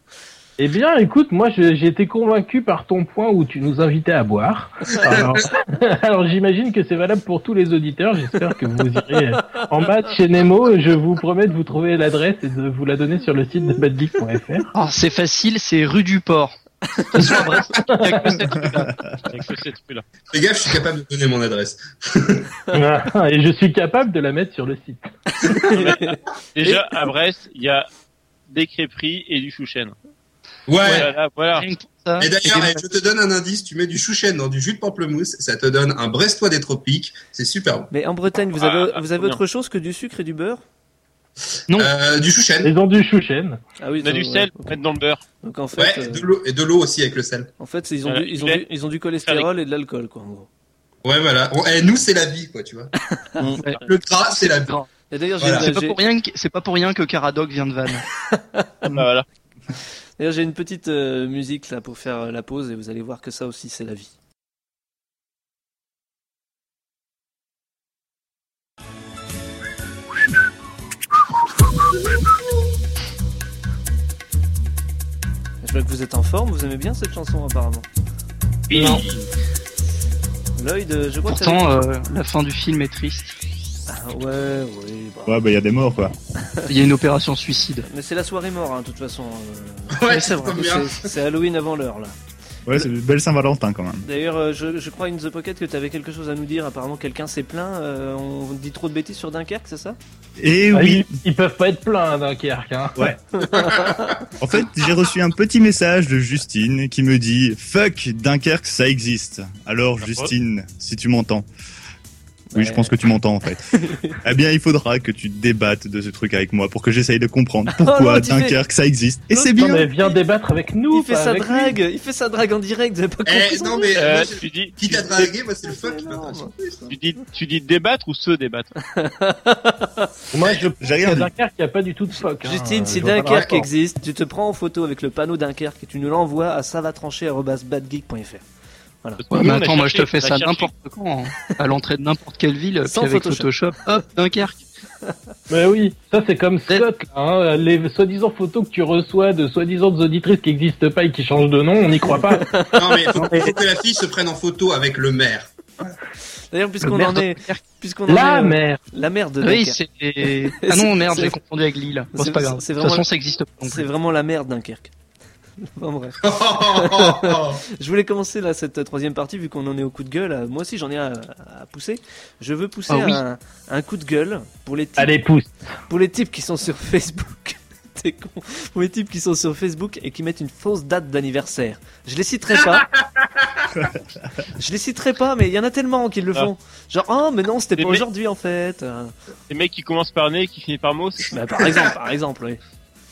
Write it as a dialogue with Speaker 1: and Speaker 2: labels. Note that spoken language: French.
Speaker 1: Eh bien, écoute, moi, je- j'ai été convaincu par ton point où tu nous invitais à boire. Alors, alors, j'imagine que c'est valable pour tous les auditeurs. J'espère que vous irez en maths chez Nemo. Je vous promets de vous trouver l'adresse et de vous la donner sur le site de badgeek.fr.
Speaker 2: Ah, c'est facile, c'est rue du Port.
Speaker 3: Fais gaffe, je suis capable de donner mon adresse.
Speaker 1: et je suis capable de la mettre sur le site.
Speaker 4: Déjà, à Brest, il y a des crêperies et du chouchen.
Speaker 3: Ouais.
Speaker 4: Voilà, voilà.
Speaker 3: Et d'ailleurs, eh, je te donne un indice, tu mets du chouchen dans du jus de pamplemousse, ça te donne un brestois des tropiques, c'est super bon.
Speaker 5: Mais en Bretagne, vous avez,
Speaker 3: Ah,
Speaker 5: vous avez
Speaker 3: bien.
Speaker 5: autre chose que du sucre et du beurre
Speaker 2: Non.
Speaker 3: Euh, du chouchen.
Speaker 1: Ils ont du chouchen.
Speaker 5: Ah oui,
Speaker 4: On a
Speaker 5: donc,
Speaker 4: du
Speaker 5: ouais.
Speaker 4: sel, on met dans le beurre.
Speaker 5: Donc en fait,
Speaker 3: Ouais,
Speaker 5: euh,
Speaker 3: de l'eau- et de l'eau aussi avec le sel.
Speaker 5: en fait, c'est- ils ont,
Speaker 4: Euh,
Speaker 5: du, ils ont,
Speaker 4: lait.
Speaker 5: du, ils ont du cholestérol et de l'alcool, quoi, en gros.
Speaker 3: Ouais, voilà. On- eh, nous, c'est la vie, quoi, tu vois. le gras, c'est la vie.
Speaker 5: Et d'ailleurs, j'ai-
Speaker 3: Voilà.
Speaker 2: C'est pas
Speaker 5: j'ai-
Speaker 2: pour rien que c'est pas pour rien que Caradoc vient de Vannes.
Speaker 5: D'ailleurs, j'ai une petite euh, musique là pour faire euh, la pause et vous allez voir que ça aussi, c'est la vie. Je vois que vous êtes en forme, vous aimez bien cette chanson apparemment.
Speaker 2: Oui. Non.
Speaker 5: Lloyd, euh, je crois
Speaker 2: Pourtant,
Speaker 5: que t'avais-
Speaker 2: euh, la fin du film est triste.
Speaker 5: Ah, ouais, oui, bah.
Speaker 6: Ouais, bah, il y a des morts, quoi.
Speaker 2: Il y a une opération suicide.
Speaker 5: Mais c'est la soirée mort, hein, de toute façon. euh.
Speaker 2: Ouais, ça tombe bien.
Speaker 5: C'est- C'est Halloween avant l'heure, là.
Speaker 6: Ouais, c'est une belle Saint-Valentin, quand même.
Speaker 5: D'ailleurs, euh, je, je crois, In The Pocket, que t'avais quelque chose à nous dire. Apparemment, quelqu'un s'est plaint. euh, on dit trop de bêtises sur Dunkerque, c'est ça
Speaker 6: Et
Speaker 5: Ah
Speaker 6: oui.
Speaker 1: Ah, Ils, ils peuvent pas être pleins à Dunkerque. Hein.
Speaker 6: Ouais. En fait, j'ai reçu un petit message de Justine qui me dit Fuck, Dunkerque, ça existe. Alors, Justine, si tu m'entends. Oui, je pense que tu m'entends en fait. eh bien, il faudra que tu débattes de ce truc avec moi pour que j'essaye de comprendre pourquoi
Speaker 5: non, tu fais-
Speaker 6: Dunkerque, ça existe. Et
Speaker 5: Non,
Speaker 6: c'est
Speaker 1: Non,
Speaker 6: bien.
Speaker 1: mais viens débattre avec nous.
Speaker 5: Il fait
Speaker 1: pas
Speaker 5: sa
Speaker 1: avec lui.
Speaker 5: drague, il fait sa drague en direct, vous avez pas compris
Speaker 3: Eh,
Speaker 5: son
Speaker 3: non,
Speaker 5: truc
Speaker 3: mais
Speaker 4: Euh,
Speaker 3: moi, je-
Speaker 4: tu dis-
Speaker 3: quitte à draguer, moi, c'est le fuck qui m'intéresse le plus.
Speaker 4: Tu dis, tu dis débattre ou se débattre
Speaker 1: Moi, je pense qu'il
Speaker 4: J'ai
Speaker 1: y
Speaker 4: rien
Speaker 1: a
Speaker 4: dit.
Speaker 1: Dunkerque, il n'y a pas du tout de fuck. hein.
Speaker 5: Justine,
Speaker 1: Euh,
Speaker 5: si
Speaker 1: je vois pas le
Speaker 5: Dunkerque
Speaker 1: rapport.
Speaker 5: existe, tu te prends en photo avec le panneau Dunkerque et tu nous l'envoies à savatrancher.badgeek.fr. Voilà.
Speaker 2: Ouais, mais attends, moi je te fais ça
Speaker 4: cherché.
Speaker 2: n'importe quand, hein. à l'entrée de n'importe quelle ville,
Speaker 5: Sans
Speaker 2: puis avec
Speaker 5: Photoshop.
Speaker 2: Photoshop, hop, Dunkerque.
Speaker 1: Mais oui, ça c'est comme Scott, là, hein, les soi-disant photos que tu reçois de soi-disant auditrices qui n'existent pas et qui changent de nom, on n'y croit pas.
Speaker 3: Non, mais faut, faut que la fille se prenne en photo avec le maire.
Speaker 5: D'ailleurs, puisqu'on
Speaker 1: Le
Speaker 5: en
Speaker 1: maire
Speaker 5: est. Puisqu'on en
Speaker 1: La
Speaker 5: est, euh,
Speaker 1: mère.
Speaker 5: La mère de
Speaker 2: Oui,
Speaker 5: Dunkerque.
Speaker 2: c'est. Ah non, merde,
Speaker 5: C'est-
Speaker 2: j'ai confondu avec Lille. Bon, c'est pas grave.
Speaker 5: c'est
Speaker 2: De toute
Speaker 5: vraiment-
Speaker 2: façon, ça existe pas non
Speaker 5: C'est
Speaker 2: plus.
Speaker 5: vraiment la merde Dunkerque. Bon, bref.
Speaker 3: Oh,
Speaker 5: je voulais commencer là cette euh, troisième partie vu qu'on en est au coup de gueule. Euh, Moi aussi j'en ai à, à pousser. Je veux pousser
Speaker 1: Ah oui.
Speaker 5: un, un coup de gueule pour les types,
Speaker 1: Allez, pousse.
Speaker 5: pour les types qui sont sur Facebook. T'es con. Pour les types qui sont sur Facebook et qui mettent une fausse date d'anniversaire. Je les citerai pas. je les citerai pas, mais il y en a tellement qui le
Speaker 4: Ah.
Speaker 5: font. Genre oh mais non c'était
Speaker 4: Les
Speaker 5: pas
Speaker 4: mecs-
Speaker 5: aujourd'hui en fait. Euh,
Speaker 4: Les mecs qui commencent par nez et qui finissent par mot, c'est
Speaker 5: bah, par exemple, par exemple, oui.